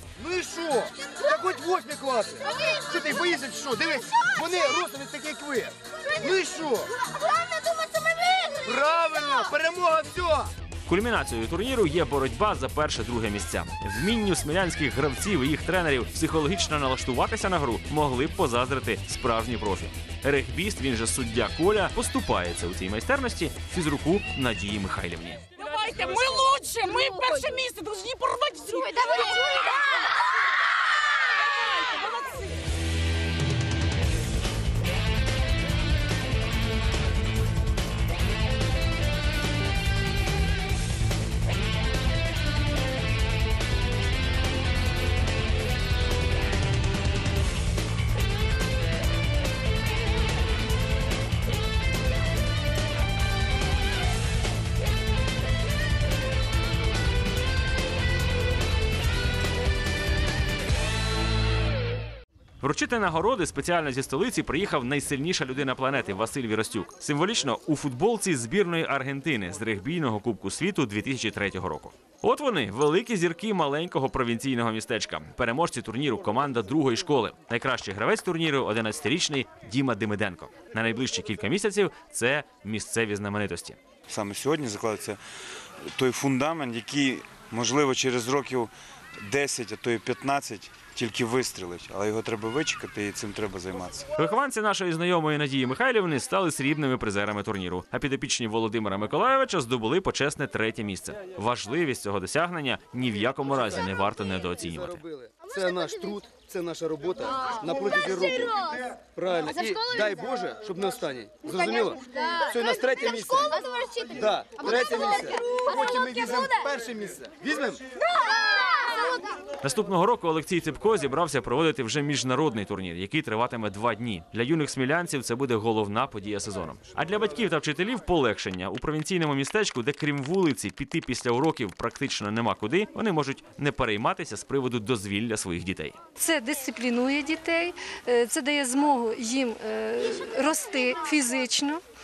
Ну і що? Так хоч восьмі класи. Що ти боїться що дивись, вони русові такі як ви. Ну і що? Правильно, перемога все. Кульмінацією турніру є боротьба за перше-друге місця. Вмінню смілянських гравців і їх тренерів психологічно налаштуватися на гру могли б позаздрити справжні профі. Регбіст, він же суддя Коля, поступається у цій майстерності фізруку Надії Михайлівні. Давайте, ми лучше, ми перше місце, должны порвати всю. Вручити нагороди спеціально зі столиці приїхав найсильніша людина планети Василь Віростюк. Символічно у футболці збірної Аргентини з регбійного Кубку світу 2003 року. От вони великі зірки маленького провінційного містечка. Переможці турніру команда другої школи. Найкращий гравець турніру 11-річний Діма Демиденко. На найближчі кілька місяців це місцеві знаменитості. саме сьогодні закладеться той фундамент, який, можливо, через років 10, а то й 15 тільки вистрілить, але його треба вичекати і цим треба займатися. Вихованці нашої знайомої Надії Михайлівни стали срібними призерами турніру. А підопічні Володимира Миколайовича здобули почесне третє місце. Важливість цього досягнення ні в якому разі не варто недооцінювати. Це наш труд, це наша робота на протязі року. Правильно. І дай Боже, щоб не останній. Зрозуміло? Це у нас третє місце. Да, третє місце. Потім ми візьмемо перше місце. Візьмемо? Наступного року Олексій Ципко зібрався проводити вже міжнародний турнір, який триватиме два дні. Для юних смілянців це буде головна подія сезону. А для батьків та вчителів полегшення у провінційному містечку, де крім вулиці піти після уроків практично нема куди, вони можуть не перейматися з приводу дозвілля своїх дітей. Це дисциплінує дітей, е, це дає змогу їм е, рости фізично